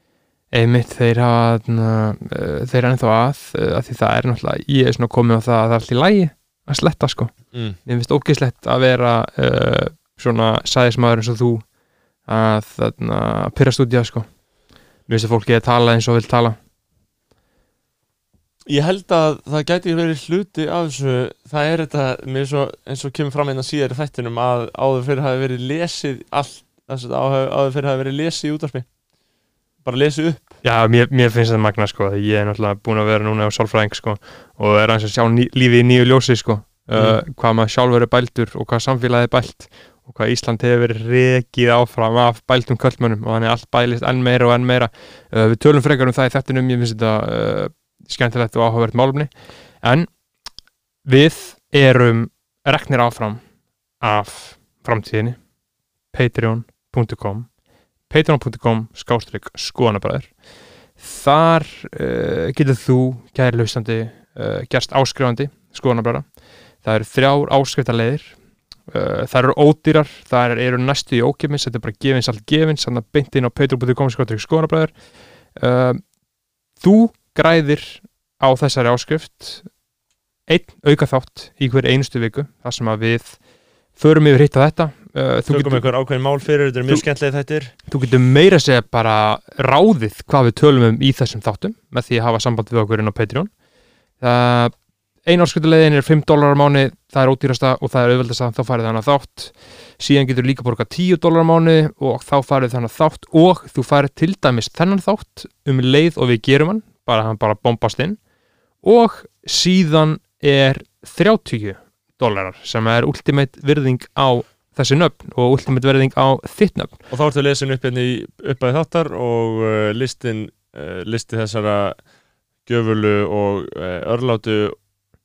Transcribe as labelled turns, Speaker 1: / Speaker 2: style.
Speaker 1: Einmitt, þeir hafa uh, þeir er ennþá að uh, að því það er náttúrulega, ég er svona komið á það að það er alltaf í lægi að sletta sko.
Speaker 2: Mm.
Speaker 1: Mér finnst ógislegt að vera uh, svona sæðismæður eins og þú að þarna pyrrast út í það sko. Mér finnst að fólki að tala eins og vil tala.
Speaker 2: Ég held að það gæti verið hluti af þessu, það er þetta mér svo, eins og kemur fram einna síðar í þættinum að áður fyrir hafi verið lesið allt, að áður fyrir hafi verið lesið í útvarpi bara lesið upp.
Speaker 1: Já, mér, mér finnst þetta magna sko ég er náttúrulega búin að vera núna á sálfræðing sko og er aðeins að sjá ný, lífið í nýju ljósi sko uh, hvað maður sjálfur er bældur og hvað samfélagið er bælt og hvað Ísland hefur verið rekið áfram af bæltum köllmönnum og þannig allt bælist enn meira og enn meira. Uh, við tölum frekar um það í þettinum ég finnst þetta uh, skemmtilegt og áhugavert málumni en við erum reknir áfram af framtíðinni patreon.com patreon.com skástrík skoðanabræður. Þar uh, getur þú kæri lausandi uh, gerst áskrifandi skoðanabræðra. Það eru þrjár áskriftarleiðir. Uh, það eru ódýrar það eru næstu í ókjöfins þetta er bara gefins allt gefins þannig að beint inn á patreon.com skástrík skoðanabræður. Uh, þú græðir á þessari áskrift einn auka þátt í hver einustu viku þar sem að við förum yfir hitt á þetta uh, þú,
Speaker 2: tökum einhver ákveðin mál fyrir, þetta er mjög
Speaker 1: Þú-
Speaker 2: skemmtileg þættir.
Speaker 1: þú getur meira að segja bara ráðið hvað við tölum um í þessum þáttum með því að hafa samband við okkur inn á Patreon. Það ein ásköldulegin er 5 dólar á mánu það er ódýrasta og það er auðveldast að þá farið þannig þátt. Síðan getur líka borga 10 dólar á mánu og þá farið þannig þátt og þú farið til dæmis þennan þátt um leið og við gerum hann bara hann bara bombast inn. Og síðan er 30 dólarar sem er ultimate virðing á þessi nöfn og ultimate virðing á þitt nöfn.
Speaker 2: Og þá ertu að lesa upp hérna í uppæði þáttar og uh, listin uh, listi þessara gjöfulu og uh, örlátu